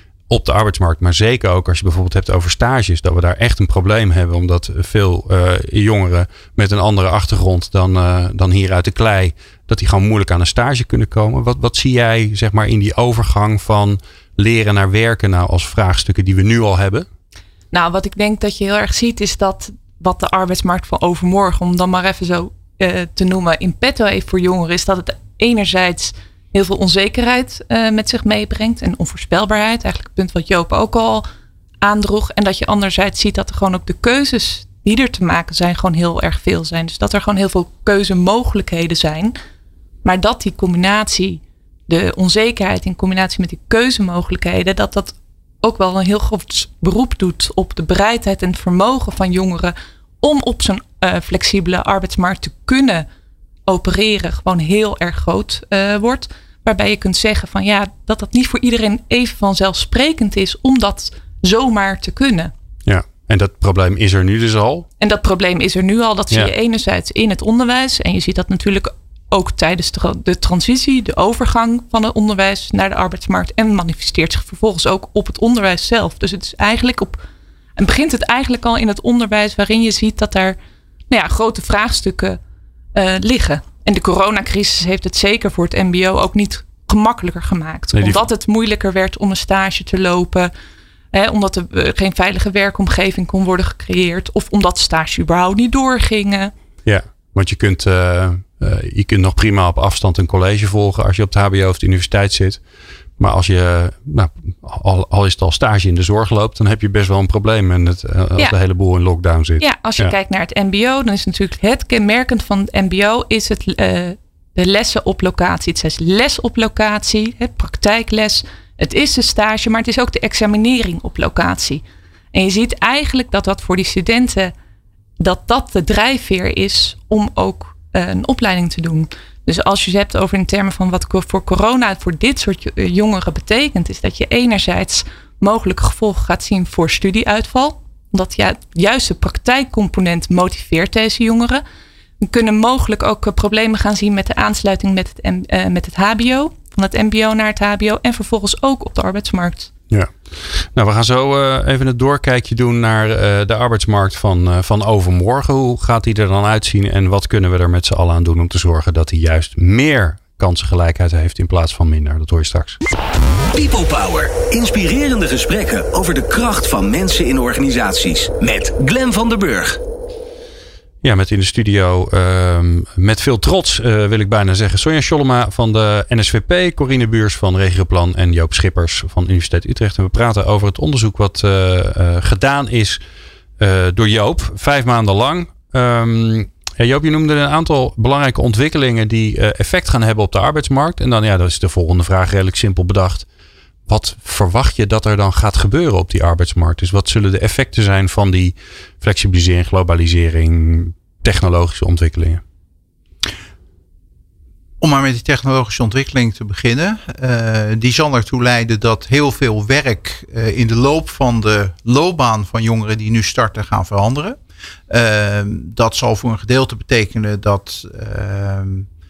op de arbeidsmarkt. Maar zeker ook als je bijvoorbeeld hebt over stages. Dat we daar echt een probleem hebben. Omdat veel uh, jongeren met een andere achtergrond dan, uh, dan hier uit de klei. Dat die gewoon moeilijk aan een stage kunnen komen. Wat, wat zie jij zeg maar in die overgang van leren naar werken nou als vraagstukken die we nu al hebben? Nou, wat ik denk dat je heel erg ziet is dat wat de arbeidsmarkt van overmorgen, om dan maar even zo uh, te noemen, in petto heeft voor jongeren, is dat het enerzijds heel veel onzekerheid uh, met zich meebrengt en onvoorspelbaarheid. Eigenlijk het punt wat Joop ook al aandroeg. En dat je anderzijds ziet dat er gewoon ook de keuzes die er te maken zijn, gewoon heel erg veel zijn. Dus dat er gewoon heel veel keuzemogelijkheden zijn. Maar dat die combinatie, de onzekerheid in combinatie met die keuzemogelijkheden, dat dat ook wel een heel groot beroep doet op de bereidheid en het vermogen van jongeren om op zo'n uh, flexibele arbeidsmarkt te kunnen opereren gewoon heel erg groot uh, wordt. Waarbij je kunt zeggen van ja, dat dat niet voor iedereen even vanzelfsprekend is om dat zomaar te kunnen. Ja, en dat probleem is er nu dus al. En dat probleem is er nu al. Dat zie je enerzijds in het onderwijs. En je ziet dat natuurlijk ook tijdens de, de transitie, de overgang van het onderwijs naar de arbeidsmarkt. En manifesteert zich vervolgens ook op het onderwijs zelf. Dus het is eigenlijk op. En begint het eigenlijk al in het onderwijs, waarin je ziet dat daar nou ja, grote vraagstukken uh, liggen. En de coronacrisis heeft het zeker voor het MBO ook niet gemakkelijker gemaakt. Omdat het moeilijker werd om een stage te lopen. Hè, omdat er eh, geen veilige werkomgeving kon worden gecreëerd. Of omdat stage überhaupt niet doorgingen. Ja, want je kunt, uh, je kunt nog prima op afstand een college volgen als je op de HBO of de universiteit zit. Maar als je, nou, al, al, is het al stage in de zorg loopt, dan heb je best wel een probleem. En het, eh, als de hele boel in lockdown zit. Ja, als je kijkt naar het MBO, dan is natuurlijk het kenmerkend van het MBO is het, uh, de lessen op locatie. Het is les op locatie, het praktijkles. Het is de stage, maar het is ook de examinering op locatie. En je ziet eigenlijk dat dat voor die studenten, dat dat de drijfveer is om ook uh, een opleiding te doen. Dus als je het hebt over in termen van wat voor corona voor dit soort eh, jongeren betekent, is dat je enerzijds mogelijke gevolgen gaat zien voor studieuitval. Omdat ja, juist de praktijkcomponent motiveert deze jongeren. We kunnen mogelijk ook eh, problemen gaan zien met de aansluiting met het, uh, met het HBO. Van het MBO naar het HBO. En vervolgens ook op de arbeidsmarkt. Ja, nou we gaan zo uh, even een doorkijkje doen naar uh, de arbeidsmarkt van, uh, van overmorgen. Hoe gaat die er dan uitzien en wat kunnen we er met z'n allen aan doen om te zorgen dat hij juist meer kansengelijkheid heeft in plaats van minder? Dat hoor je straks. People Power. Inspirerende gesprekken over de kracht van mensen in organisaties. Met Glen van der Burg. Ja, met in de studio uh, met veel trots uh, wil ik bijna zeggen. Sonja Schollema van de NSVP, Corine Buurs van Regioplan en Joop Schippers van Universiteit Utrecht. En we praten over het onderzoek wat uh, gedaan is door Joop, vijf maanden lang. Um, ja, Joop, je noemde een aantal belangrijke ontwikkelingen die effect gaan hebben op de arbeidsmarkt. En dan ja, dat is de volgende vraag redelijk simpel bedacht. Wat verwacht je dat er dan gaat gebeuren op die arbeidsmarkt? Dus wat zullen de effecten zijn van die flexibilisering, globalisering, technologische ontwikkelingen? Om maar met die technologische ontwikkeling te beginnen. Uh, die zal ertoe leiden dat heel veel werk uh, in de loop van de loopbaan van jongeren die nu starten gaan veranderen. Uh, dat zal voor een gedeelte betekenen dat